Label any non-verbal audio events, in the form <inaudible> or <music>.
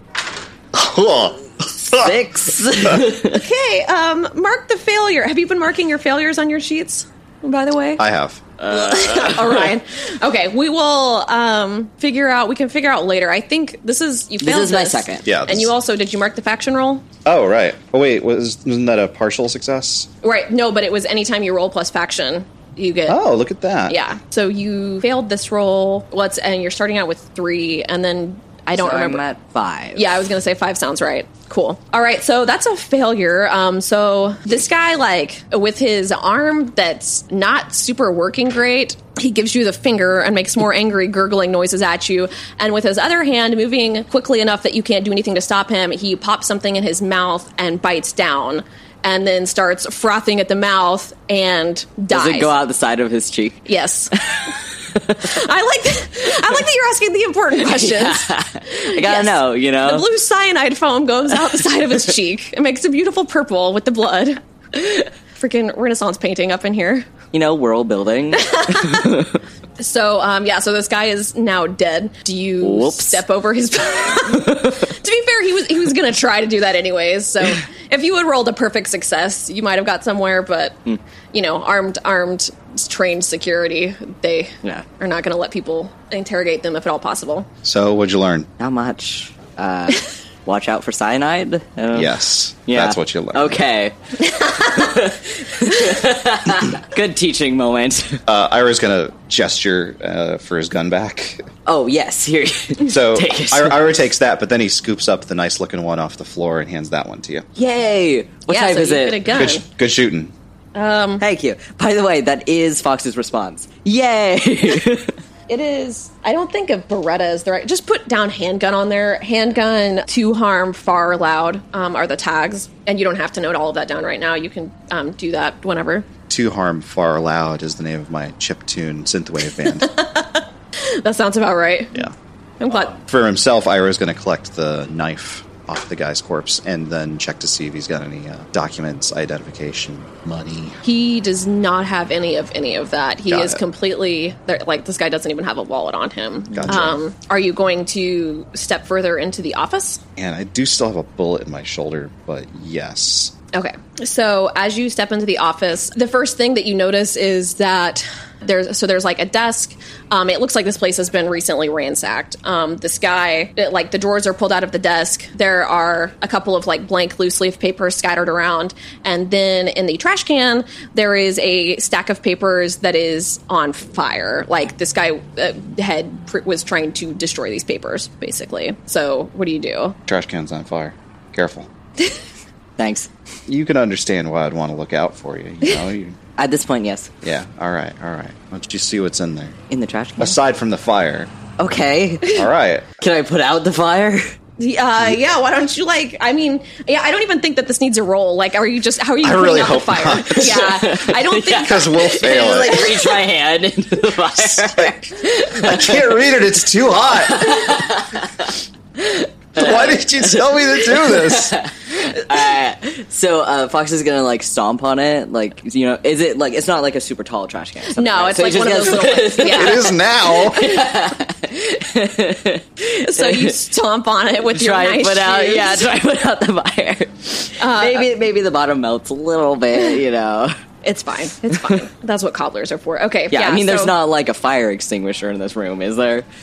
Six. <laughs> okay um, mark the failure have you been marking your failures on your sheets by the way I have. <laughs> Orion. Okay, we will um, figure out. We can figure out later. I think this is you. This failed is my second. Yeah, and this- you also did you mark the faction roll? Oh right. Oh wait, was wasn't that a partial success? Right. No, but it was anytime you roll plus faction, you get. Oh, look at that. Yeah. So you failed this roll. Let's and you're starting out with three, and then I don't So remember. I'm at five. Yeah, I was gonna say five sounds right. Cool. All right, so that's a failure. Um, so this guy, like, with his arm that's not super working great, he gives you the finger and makes more angry, gurgling noises at you. And with his other hand, moving quickly enough that you can't do anything to stop him, he pops something in his mouth and bites down. And then starts frothing at the mouth and dies. Does it go out the side of his cheek? Yes. <laughs> I like. That, I like that you're asking the important <laughs> questions. I gotta Yes. know, you know. The blue cyanide foam goes out the side of his <laughs> cheek. It makes a beautiful purple with the blood. Freaking Renaissance painting up in here. You know, world building. <laughs> <laughs> So, um, yeah, so this guy is now dead. Do you Whoops. step over his. <laughs> to be fair, he was he was going to try to do that anyways. So, if you had rolled a perfect success, you might have got somewhere, but, Hmm. you know, armed, armed, trained security, they Yeah. are not going to let people interrogate them if at all possible. So what'd you learn? Not much. Uh, watch out for cyanide. Uh, Yes. Yeah. That's what you learned. Okay. <laughs> Good teaching moment. Uh, Ira's gonna gesture uh, for his gun back. Oh yes, here. So <laughs> Take. Ira, Ira takes that, but then he scoops up the nice looking one off the floor and hands that one to you. Yay! What yeah, type so is it? gun. Good, sh- good shooting. Thank you. By the way, that is Fox's response. Yay! <laughs> It is. I don't think of Beretta as the right. Just put down handgun on there. Handgun, to harm, far loud um, are the tags, and you don't have to note all of that down right now. You can um, do that whenever. To harm far loud is the name of my chiptune synthwave band. <laughs> That sounds about right. yeah. I'm glad. For himself, Ira's gonna collect the knife off the guy's corpse and then check to see if he's got any uh, documents, identification, money. He does not have any of any of that. He Got is it. completely like this guy doesn't even have a wallet on him. Gotcha. Um, are you going to step further into the office? And I do still have a bullet in my shoulder, but yes. Okay. So as you step into the office, the first thing that you notice is that there's so there's like a desk. Um, it looks like this place has been recently ransacked. Um, this guy, it- like the drawers are pulled out of the desk. There are a couple of like blank loose leaf papers scattered around, and then in the trash can there is a stack of papers that is on fire. Like this guy uh, had pr- was trying to destroy these papers, basically. So what do you do? Trash can's on fire. Careful. <laughs> Thanks. You can understand why I'd want to look out for you. You know, you, <laughs> At this point, yes. yeah. All right, all right. Why don't you see what's in there? In the trash can. Aside from the fire. Okay. <laughs> All right. Can I put out the fire? <laughs> Uh, yeah, why don't you like? I mean, yeah, I don't even think that this needs a roll. Like, are you just how are you I putting really out the hope fire? not. Yeah, I don't think Because we'll fail like it. reach my hand into the fire. I can't read it. It's too hot. <laughs> Why did you tell me to do this? <laughs> Uh, so uh, Fox is gonna like stomp on it, like you know, is it like it's not like a super tall trash can? or No, right? it's So like one of those gotta- little ones. <laughs> Yeah. is now. So you stomp on it with try your to nice put out, shoes. yeah, try to put out the fire. Uh, maybe uh, maybe the bottom melts a little bit, you know. It's fine. It's fine. <laughs> That's what cobblers are for. Okay. Yeah, I mean, there's not like a fire extinguisher in this room, is there?